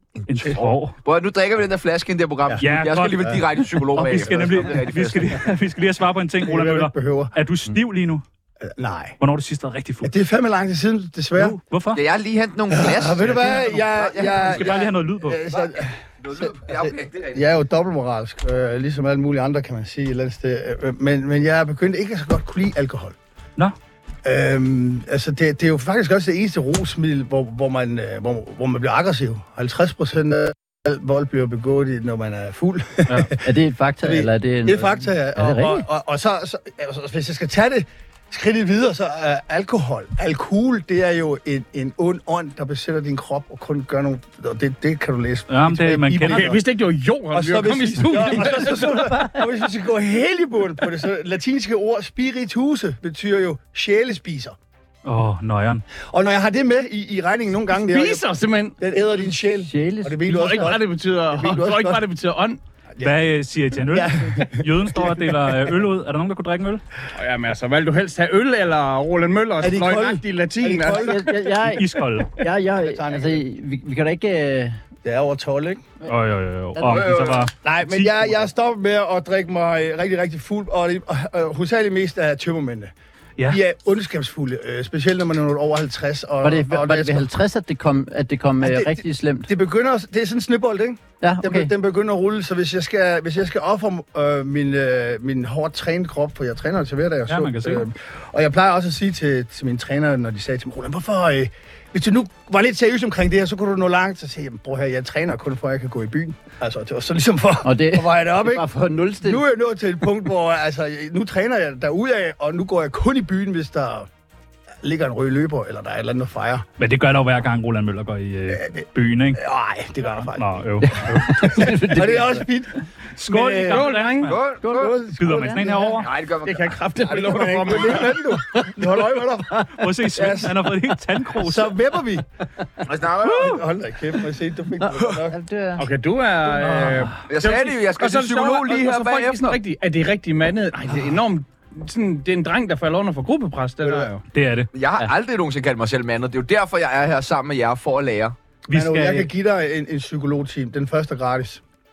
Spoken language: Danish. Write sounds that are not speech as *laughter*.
en tår. Bror, nu drikker vi den der flaske i det her program. Ja, jeg skal godt. lige være direkte til psykolog Og vi bagefter, skal så nemlig det er rigtig vi skal, fest. lige, vi skal lige have svar på en ting, Det Ola er det, Møller. man behøver. Er du stiv lige nu? Øh, Nej. Hvornår har du sidst været rigtig Ja, fuld? det er fandme lang tid siden, desværre. Jo, Hvorfor? Skal jeg lige hente nogle glas? Og ved du hvad? Jeg, jeg, Vi skal bare lige have noget lyd på. Øh, så- Noget lyd? Ja, okay, det er rigtigt. Jeg er jo dobbeltmoralsk, øh, ligesom alle mulige andre, kan man sige et eller andet sted. Øh, Men, men jeg er begyndt ikke at så godt kunne lide alkohol. Nå, Øhm, altså, det, det er jo faktisk også det eneste rusmiddel, hvor, hvor, man, øh, hvor, hvor man bliver aggressiv. 50 procent af al vold bliver begået, i, når man er fuld. *laughs* Er det et fakta, eller er det en... øh, Det er fakta, ja. Er det Og, og, rigtigt? og, og så, så altså, hvis jeg skal tage det skridtet videre, så er alkohol. Alkohol, det er jo en, en ond ånd, der besætter din krop og kun gør nogle... Og det, det kan du læse. Ja, men det- man I- i- kender i- det. Jeg vidste ikke, det var jord, Og vi så, var hvis kommet i vi, studiet. ja, og, så, så, og hvis vi skal gå helt i bunden på det, så latinske ord spirituse betyder jo sjælespiser. åh, oh, nøjeren. Og når jeg har det med i, i regningen nogle gange, det er, jo- Viser simpelthen. den æder din sjæl. Sjæles- Og det Jeg ved du tror også ikke bare, godt. det betyder, jeg ved du også tror ikke bare, godt. det betyder ånd. Hvad øh, siger I til en øl? Ja. Jøden står og deler øh, øl ud. Er der nogen, der kunne drikke en øl? Og jamen altså, hvad vil du helst have? Øl eller Roland Møller? Er de kolde? i latin. Er de altså. kolde? Jeg, jeg, jeg, Iskold. jeg, jeg, tager en altså, vi, vi kan da ikke... Øh, Det er over 12, ikke? Øj, øj, øj. Om den så var... Nej, men Ti jeg, kroner. jeg stopper med at drikke mig øh, rigtig, rigtig fuld, og det- og- og hovedsageligt mest af tømmermændene. Ja. De er ondskabsfulde, øh, specielt når man er nået over 50. Og, var det, var, og, var det ved 50, at det kom, at det kom Altså, altså, det- det, rigtig slemt? det begynder, også- det er sådan en snebold, ikke? Ja, Den, okay. den begynder at rulle, så hvis jeg skal, hvis jeg skal ofre øh, min, øh, min hårdt trænede krop, for jeg træner jo til hverdag, og øh, Ja, man kan se det. og jeg plejer også at sige til, til mine trænere, når de sagde til mig, Roland, hvorfor, øh, hvis du nu var lidt seriøs omkring det her, så kunne du nå langt, så siger jeg, "Jamen, bror her, jeg træner kun for, at jeg kan gå i byen. Altså, det var så ligesom for, Og det- *laughs* for at veje det op, Det ikke? var for nulstil. Nu er jeg nået til et punkt, hvor altså, nu træner jeg derudad, og nu går jeg kun i byen, hvis der ligger en rød løber, eller der er et eller andet at fejre. Men det gør der jo hver gang, Roland Møller går i øh, byen, ikke? Nej, det gør jeg faktisk. Nå, øv. Og det er også fint. Skål, Men, øh, skål, skål, drenge. drenge. Skål, skål. Skyder man sådan en herovre? Nej, det gør man Det kan jeg kraftigt Ej, det belåne kan for man ikke. mig. Det er lidt du. *laughs* Vi holder øje med dig. Prøv at se, Svend, han har fået et helt tandkrog. Så vepper vi. Jeg snakker om- Hold da kæft, må jeg se, du fik det godt nok. Det er- Okay, du er... Øh, Jeg sagde det jo, jeg skal og til så er det psykolog sjovt, lige og- her og så folk er bagefter. sådan rigtig, er det rigtig mandet? Nej, det er enormt... Sådan, det er en dreng, der falder under for gruppepres, det der jo. Det er det. Jeg har aldrig nogensinde kaldt mig selv mandet. Det er jo derfor, jeg er her sammen med jer for at lære. Vi Manu, jeg kan skal, give dig en, en psykologteam. Den første er gratis.